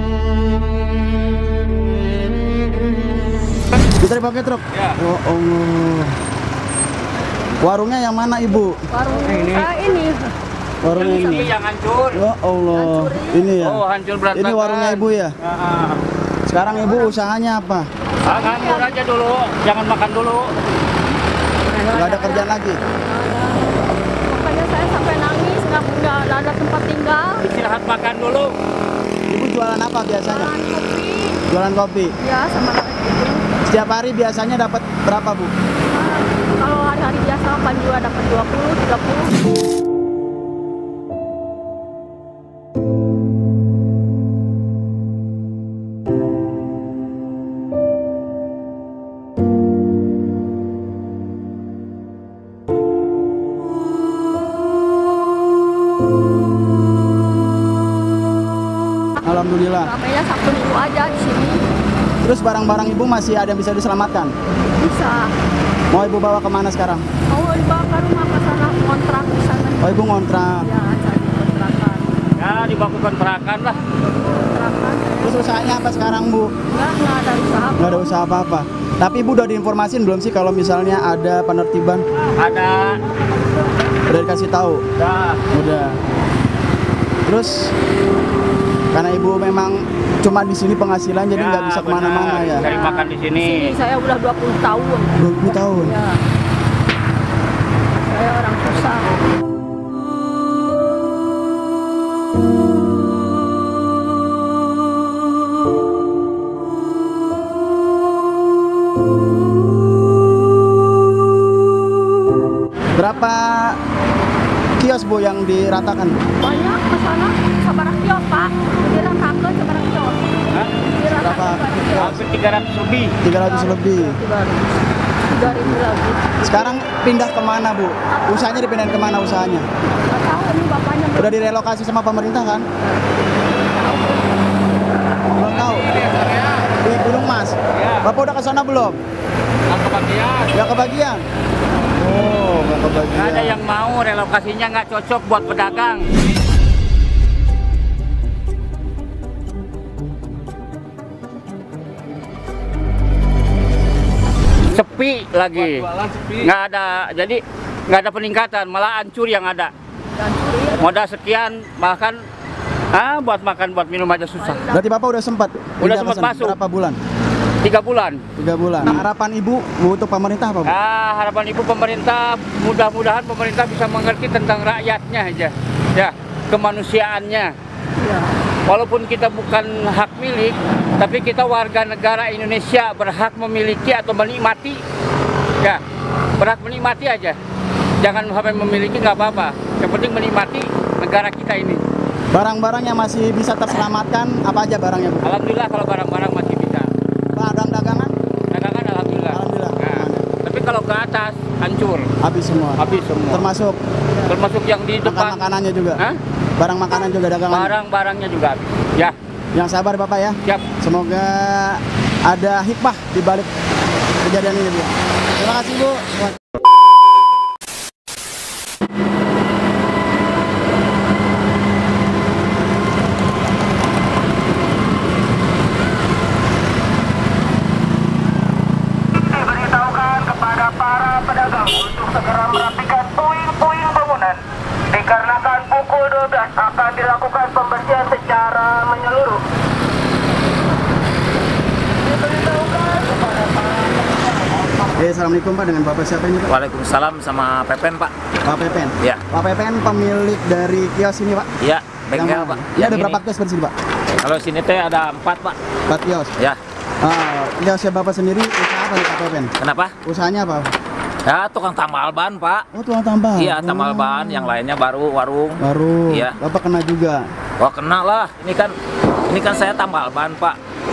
Ditarik pakai truk? Ya. Oh, Oh. Warungnya yang mana, Ibu? Warung ini. Uh, ini yang hancur. Ya Allah. Ini ya. Oh, hancur berantakan. Ini warungnya ibu ya. Sekarang ibu usahanya apa? Ah, nganggur aja dulu, jangan makan dulu. Gak ada kerjaan lagi. makanya saya sampai nangis nggak punya nggak ada tempat tinggal Istirahat makan dulu. Ibu jualan apa biasanya? Jualan kopi Jualan kopi. ya sama itu Setiap hari biasanya dapat berapa bu? kalau hari-hari biasa kan juga dapat 20 30 ramainya Sabtu Minggu aja di sini Terus barang-barang ibu masih ada yang bisa diselamatkan. bisa Mau ibu bawa ke mana sekarang? mau dibawa ke rumah ke sana kontrak di sana Oh ibu ngontrak. ya cari kontrakan Ya, dibawa ke kontrakan lah. kontrakan Terus usahanya apa sekarang bu? nggak nggak ada usaha Nggak ada usaha apa-apa. Tapi ibu udah diinformasin belum sih kalau misalnya ada penertiban? Ada. Udah dikasih tahu? Ya. Udah. Terus karena ibu memang cuma di sini penghasilan jadi nggak bisa ke mana-mana ya. Cari makan di sini. di sini saya udah 20 tahun 20 tahun. ya saya orang susah Berapa kios bu yang diratakan? banyak ke sana sabarang kios pak diratakan sabarang kios Hah? Berapa Hampir 300 lebih. 300 lebih. tiga ribu lagi Sekarang pindah ke mana bu? Usahanya dipindahin ke mana usahanya? nggak tahu ini bapaknya Udah direlokasi sama pemerintah kan? Belum tahu. Di Gunung Mas. Bapak udah ke sana belum? Nggak kebagian. Ya kebagian. Oh, nggak kebagian. Nggak ada yang mau relokasinya nggak cocok buat pedagang. Sepi lagi, nggak ada. Jadi nggak ada peningkatan, malah hancur yang ada. Modal sekian, bahkan ah buat makan buat minum aja susah. Berarti Bapak udah sempat ke sempat masuk. Berapa bulan? Tiga bulan. Tiga bulan. Harapan Ibu untuk pemerintah apa, Bu? Ah, harapan ibu pemerintah mudah-mudahan pemerintah bisa mengerti tentang rakyatnya aja, ya kemanusiaannya. ya Walaupun kita bukan hak milik, tapi kita warga negara Indonesia berhak memiliki atau menikmati, ya berhak menikmati aja. Jangan sampai memiliki nggak apa-apa. Yang penting menikmati negara kita ini. Barang-barang yang masih bisa terselamatkan apa aja barangnya, Bu? Alhamdulillah kalau barang-barang masih bisa. Ladang-dagangan Dagangan alhamdulillah. Alhamdulillah. Nah, tapi kalau ke atas hancur, habis semua. habis semua. Termasuk Termasuk yang di makan depan. makanannya juga. Hah? Barang makanan juga dagangan. Barang-barangnya juga habis. Ya, Yang sabar Bapak ya. siap. Semoga ada hikmah di balik kejadian ini, Bu. Terima kasih, Bu. diberitahukan kepada para pedagang untuk segera merapikan puing-puing bangunan dikarenakan pukul 12 akan dilakukan pembersihan secara menyeluruh. Diberitahukan kepada para Eh, Assalamualaikum Pak dengan Bapak siapa ini Pak? Waalaikumsalam sama Pepen Pak. Pak Pepen. Ya, Pak Pepen pemilik dari kios ini Pak. ya bengkel Pak. Ini Yang ada ini. berapa kios di sini Pak? Kalau sini teh ada empat Pak. Empat kios. Ya, Ah, kiosnya Bapak sendiri usaha apa nih Pak Pepen? kenapa? Usahanya apa? Ya tukang tambal ban Pak. Oh, tuang tambah. Iya tambal ban, yang lainnya baru warung. Baru. Iya. Bapak kena juga. Wah kena lah. Ini kan, ini kan saya tambal ban Pak.